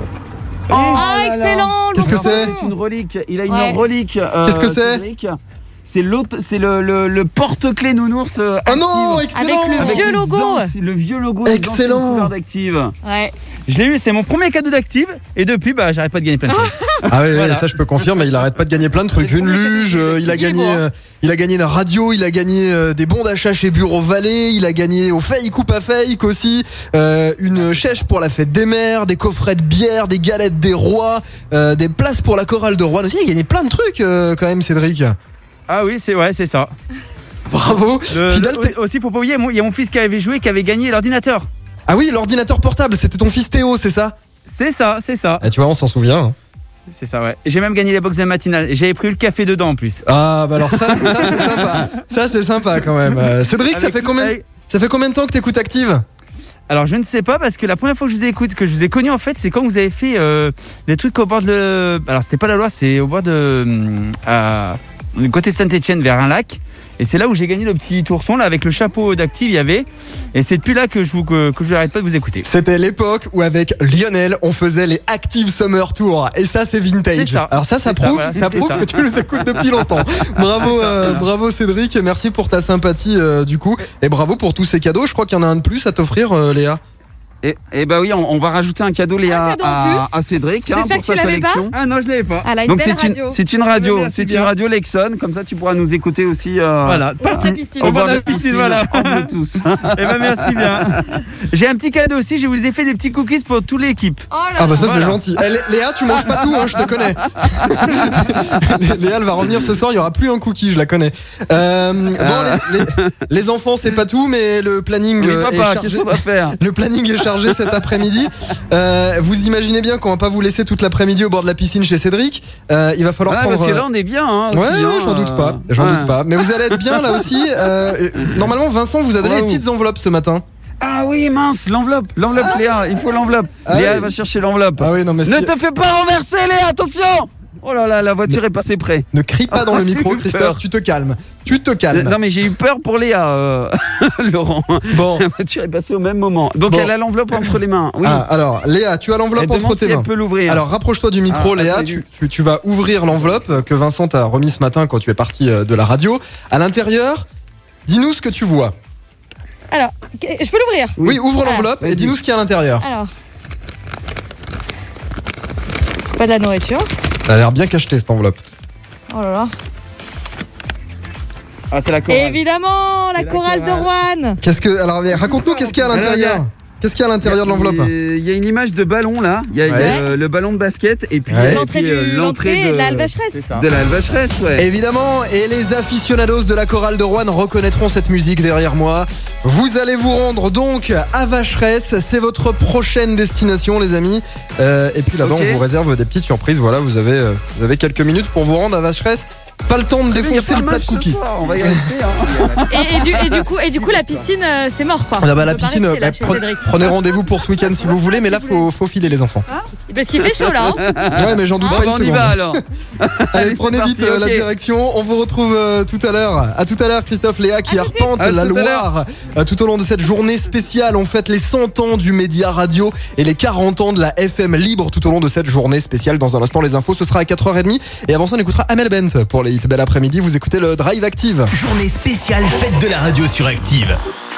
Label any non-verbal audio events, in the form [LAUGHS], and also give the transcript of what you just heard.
Oh Ah, excellent. Qu'est-ce que Laurent. c'est C'est une relique. Il a une Ouais. relique. euh, Qu'est-ce que c'est Cédric. C'est l'autre, c'est le, le- le porte-clé nounours. euh, Oh non, Active. excellent Avec le Avec vieux les logo. ans- Le vieux logo. les anciennes Excellent. couleurs d'Active. Ouais. Je l'ai eu, c'est mon premier cadeau d'Active. Et depuis, bah, j'arrête pas de gagner plein de choses. Ah oui, Voilà. ça je peux confirmer, il arrête pas de gagner plein de trucs. Une luge, euh, il a Il est gagné beau, hein. euh, il a gagné la radio, il a gagné euh, des bons d'achat chez Bureau Vallée, il a gagné au fake ou pas fake aussi, euh, une chèche pour la fête des mères, des coffrets de bière, des galettes des rois, euh, des places pour la chorale de Rouen aussi. Il a gagné plein de trucs euh, quand même Cédric. [LAUGHS] Ah oui, c'est ouais, c'est ça. Bravo. Le- Fidèle, le- t'es- aussi, pour pas oublier, mon- il y a mon fils qui avait joué, qui avait gagné l'ordinateur. Ah oui, l'ordinateur portable, c'était ton fils Théo, c'est ça C'est ça, c'est ça. Ah tu vois, on s'en souvient. hein. C'est ça, ouais. J'ai même gagné les box de matinale. J'avais pris le café dedans en plus. Ah bah alors ça, ça c'est sympa. Ça c'est sympa quand même. Euh, Cédric, ça Avec- fait combien avec- ça fait combien de temps que t'écoutes Active Alors je ne sais pas parce que la première fois que je vous écoute, que je vous ai connu en fait, c'est quand vous avez fait euh, les trucs au bord de. le- Alors c'était pas la Loire, c'est au bord de. Mm. hum, à- du côté de Saint-Etienne vers un lac. Et c'est là où j'ai gagné le petit tourson là avec le chapeau d'active il y avait. Et c'est depuis là que je vous que, que je n'arrête pas de vous écouter. C'était l'époque où avec Lionel on faisait les Active Summer Tour et ça c'est vintage. C'est ça. Alors ça ça C'est ça, prouve, ça, voilà, c'était prouve ça. que tu nous écoutes depuis [LAUGHS] longtemps. Bravo euh, bravo Cédric et merci pour ta sympathie euh, du coup et bravo pour tous ces cadeaux. Je crois qu'il y en a un de plus à t'offrir euh, Léa. Et, et bah oui, on, on va rajouter un cadeau, Léa, Un cadeau en à, plus. à Cédric hein, J'espère pour que tu sa l'avais pas. collection. Ah non je l'avais pas. Elle a une Donc belle c'est une, radio. c'est une radio, Merci c'est une bien. radio Lexon, comme ça tu pourras nous écouter aussi. euh, Voilà. Dans la piscine. Au Au bord bord de la de piscine, piscine, voilà. entre nous [LAUGHS] tous. Eh ben merci bien. [LAUGHS] J'ai un petit cadeau aussi, je vous ai fait des petits cookies pour toute l'équipe. Oh là Ah bah là. ça Voilà. c'est gentil. Eh, Lé- Léa tu manges pas tout hein, je te [LAUGHS] connais. Lé- Léa elle va revenir ce soir, il y aura plus un cookie, je la connais. Euh, bon les, les- les enfants c'est pas tout mais le planning Mais euh, est papa, chargé. qu'est-ce qu'on va faire Le planning est chargé cet après-midi. Euh, vous imaginez bien qu'on va pas vous laisser toute l'après-midi au bord de la piscine chez Cédric. Euh, il va falloir Voilà, prendre. Ah parce que là, on est bien. Hein, Ouais, aussi, ouais, hein, j'en doute pas, euh, j'en ouais. doute pas. Mais vous allez être bien là aussi. Euh, normalement, Vincent vous a donné Ouais, des oui. petites enveloppes ce matin. Ah oui, mince, l'enveloppe, l'enveloppe, Léa, il faut l'enveloppe. Ah Léa, oui. elle va chercher l'enveloppe. Ah oui, non mais si- ne te fais pas renverser, Léa, attention Oh là là, la voiture est passée près. ne crie pas dans le micro, J'ai eu Christophe. peur. Tu te calmes, tu te calmes. Non, mais j'ai eu peur pour Léa, euh, [LAUGHS] Laurent. Bon. [LAUGHS] La voiture est passée au même moment. Donc, Bon. elle a l'enveloppe entre les mains. Oui. Ah, alors, Léa, tu as l'enveloppe elle entre demande tes si mains. elle peut l'ouvrir. Alors rapproche-toi du micro, Ah, Léa. attendez. Tu, tu- tu vas ouvrir l'enveloppe euh, que Vincent t'a remis ce matin quand tu es parti euh, de la radio. À l'intérieur, dis-nous ce que tu vois. Alors, que- je peux l'ouvrir Oui, ouvre Ah, l'enveloppe et vas-y. dis-nous ce qu'il y a à l'intérieur. Alors. C'est pas de la nourriture. Ça a l'air bien cacheté cette enveloppe. Oh là là. Ah, c'est la Et chorale. évidemment, la Et la chorale de Rouen. Qu'est-ce que alors mais raconte-nous qu'est-ce qu'il y a à Alors, l'intérieur Ah, regarde. Qu'est-ce qu'il y a à l'intérieur de l'enveloppe Il il y a une image de ballon là, il y a, il y a, Ouais. euh, le ballon de basket et puis, Ouais. et L'entrée puis, euh, du- l'entrée de la Alvacheresse. c'est ça. De la Alvacheresse, ouais. Évidemment, et les aficionados de la chorale de Rouen reconnaîtront cette musique derrière moi. Vous allez vous rendre donc à Vacheresse, c'est votre prochaine destination les amis. Euh, et puis là-bas Ok. on vous réserve des petites surprises, voilà, vous avez, euh, vous avez quelques minutes pour vous rendre à Vacheresse. Pas le temps de Ah, Il y a défoncer pas le de plat de match ce cookies. soir, [LAUGHS] on va y rester. hein. Et, et du, et du coup, et du coup, la piscine, euh, c'est mort quoi. Ah bah, On la peut pas piscine, rester, là, bah, chez pre- Cédric. prenez rendez-vous pour ce week-end si Ah, vous voulez, mais là faut, faut filer les enfants. Parce qu'il fait chaud là. hein. Ouais, mais j'en doute Bon, pas ah, bah, une on y seconde. va alors. Allez, Allez, prenez c'est vite parti, euh, la ok. direction. On vous retrouve euh, tout à l'heure. À tout à l'heure, Christophe Léa qui À tout de suite. arpente À la tout à Loire. Euh, tout au long de cette journée spéciale, on fête les 100 ans du média radio et les 40 ans de la FM libre tout au long de cette journée spéciale. Dans un instant, les infos, ce sera à 4h30. Et avant ça, on écoutera Amel Bent pour les hits. Bel après-midi, vous écoutez le Drive Active. Journée spéciale fête de la radio sur Active.